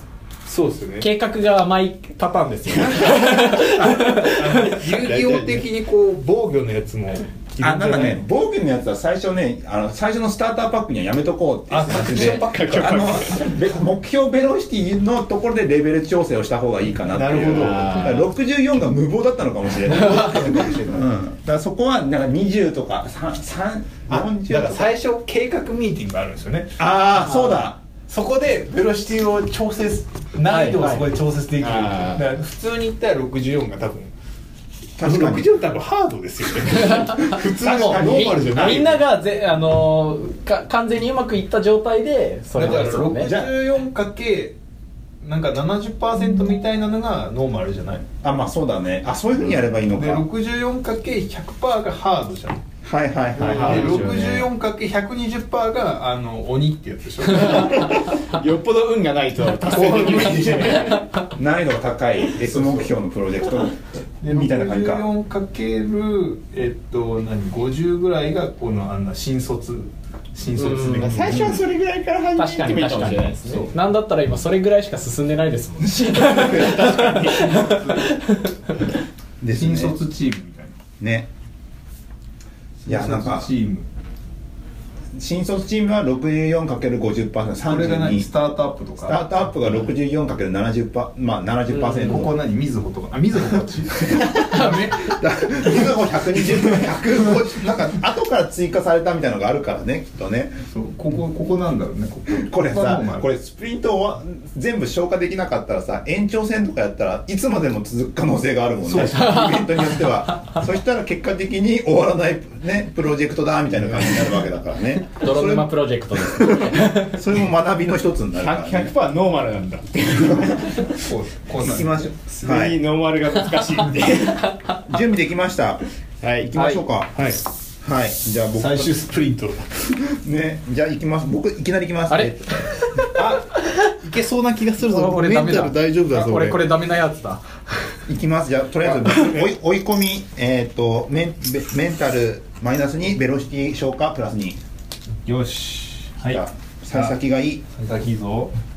そうですね計画が甘いパターンですよね遊戯王的にこう防御のやつもあなんかね防御のやつは最初ねあの最初のスターターパックにはやめとこうって言っててあのべ目標ベロシティのところでレベル調整をした方がいいかなっていうなるほど64が無謀だったのかもしれない、 うん、だからそこはなんか20とかあだ340かとらか最初計画ミーティングがあるんですよねああそうだそこでベロシティを調節難易度をそこで調節できる、はいはいだから普通に言ったら64が多分確かに64多分ハードですよね普通のノーマルじゃないみんながぜあのか完全にうまくいった状態でそれだかでらすよね 64× かけなんか70%みたいなのがノーマルじゃないあまあそうだねあそういうふうにやればいいのか、で 64×100% がハードじゃないはいはいはいはいでハードですよね 64×120% があの鬼ってやつでしょよっぽど運がないと達成できない難易度が 高い S 目標のプロジェクトでみたいな感じか 64× えっと何50ぐらいがこのあんな新卒新卒うん最初はそれぐらいから始確かめてもいにいかも確かしにれないでですすねねなんだったら今それぐらいしか進んでないです もんねです新ね卒チームみたいなねいやなんか新卒チーム新卒チームは 64×50%32 これが何ススタタートアップとかートアップが 64×70% パまあ70%、ここ何みずほとかあみずほこっちみずほ120%なんか後から追加されたみたいなのがあるからねきっとねそうここここなんだろうねこここれさまあこれスプリントは全部消化できなかったらさ延長戦とかやったらいつまでも続く可能性があるもんねイベントによってはそしたら結果的に終わらない、ね、プロジェクトだみたいな感じになるわけだからね泥それ沼もプロジェクトですねそれも学びの一つになるから、ね、 100%ノーマルなんだってこうこうな行んきだましょう、は、はいい、準ノーマルが難しいんで 備できましたはい行きましょうかはい、はい、じゃあ僕最終スプリントねじゃあ行きます僕いきなり行きますあれえっといけそうな気がするあ俺ダメだ大丈夫あ俺これダメなやつだ行きますじゃあとりあえず追い 追い込みえっ、とメンベメンタルマイナス2ベロシティ消化プラス2よしはいじゃあ幸先がいい先いいぞ